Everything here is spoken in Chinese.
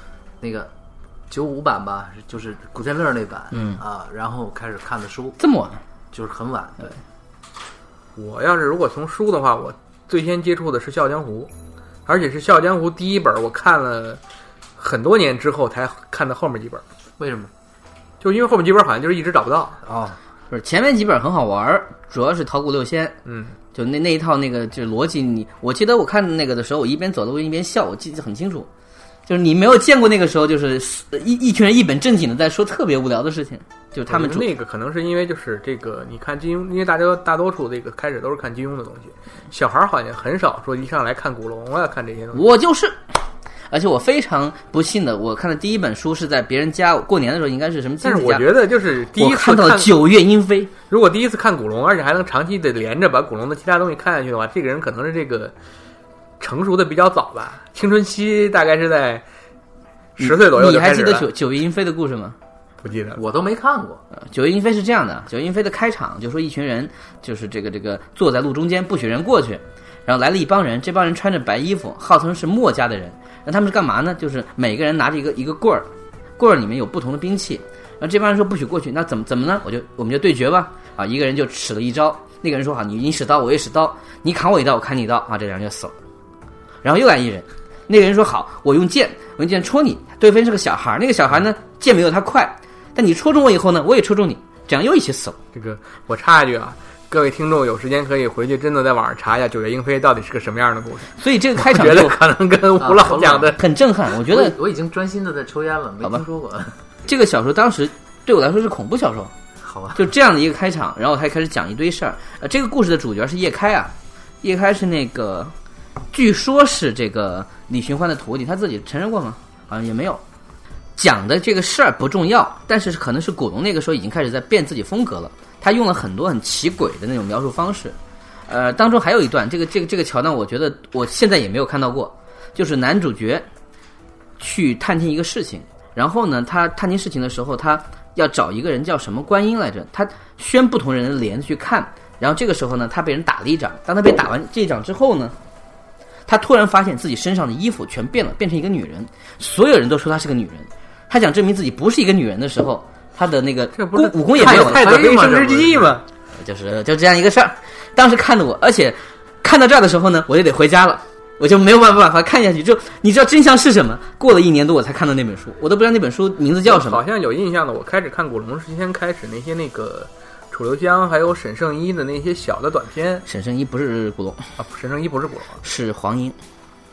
那个九五版吧，是就是古天乐那版，嗯啊，然后开始看的书，这么晚，就是很晚，对，我要是如果从书的话，我最先接触的是《笑傲江湖》，而且是《笑傲江湖》第一本，我看了很多年之后才看的后面几本，为什么？就因为后面几本好像就是一直找不到。哦，不是前面几本很好玩儿，主要是考古六仙，嗯，就那那一套那个就是逻辑你。我记得我看那个的时候，我一边走路一边笑，我记得很清楚。就是你没有见过那个时候，就是呃一一群人一本正经的在说特别无聊的事情，就是他们我主觉得那个可能是因为就是这个，你看金庸，因为大家大多数这个开始都是看金庸的东西，小孩儿好像很少说一上来看古龙啊，看这些东西。我就是。而且我非常不幸的，我看的第一本书是在别人家过年的时候，应该是什么亲但是戚我家，觉得就是第我一次看到了《九月莺飞》。如果第一次看古龙，而且还能长期的连着把古龙的其他东西看下去的话，这个人可能是这个成熟的比较早吧，青春期大概是在十岁左右你就还开记始得了。九九月莺飞的故事吗？不记得了。我都没看过。九月英飞是这样的，九月英飞的开场就说一群人就是这个这个坐在路中间不许人过去，然后来了一帮人，这帮人穿着白衣服，号称是墨家的人，那他们是干嘛呢？就是每个人拿着一个一个棍儿，棍儿里面有不同的兵器，然后这帮人说不许过去，那怎么怎么呢？我就我们就对决吧，啊，一个人就使了一招，那个人说好，你你使刀，我也使刀，你砍我一刀，我砍你一刀， 啊，这两人就死了，然后又来一人。那个人说好，我用剑，我用剑戳你。对方是个小孩儿，那个小孩呢，剑没有他快，但你戳中我以后呢，我也戳中你，这样又一起死了。这个我插一句啊，各位听众有时间可以回去真的在网上查一下《九月英飞》到底是个什么样的故事。所以这个开场觉得就可能跟吴老讲 的很震撼。我觉得我我已经专心的在抽烟了，没好吧听说过。 这个小说当时对我来说是恐怖小说，好吧，就这样的一个开场，然后他开始讲一堆事儿。呃，这个故事的主角是叶开啊，叶开是那个，据说是这个李寻欢的徒弟，他自己承认过吗？好像也没有。讲的这个事儿不重要，但是可能是古龙那个时候已经开始在变自己风格了，他用了很多很奇诡的那种描述方式。呃，当中还有一段，这个这个这个桥段，我觉得我现在也没有看到过，就是男主角去探听一个事情，然后呢，他探听事情的时候，他要找一个人叫什么观音来着，他宣不同人的脸去看，然后这个时候呢，他被人打了一掌，当他被打完这一掌之后呢，他突然发现自己身上的衣服全变了，变成一个女人，所有人都说她是个女人，他想证明自己不是一个女人的时候，他的那个这不功是武功也没有了太太太对太吗生殖机吗？就是就这样一个事儿。当时看的我，而且看到这儿的时候呢，我就得回家了，我就没有办法看下去。就你知道真相是什么？过了一年多我才看到那本书，我都不知道那本书名字叫什好么。像有印象的。我开始看古龙是先开始那些那个楚留香还有沈圣依的那些小的短片沈圣依不是古龙，啊，沈圣依不是古龙，是黄英，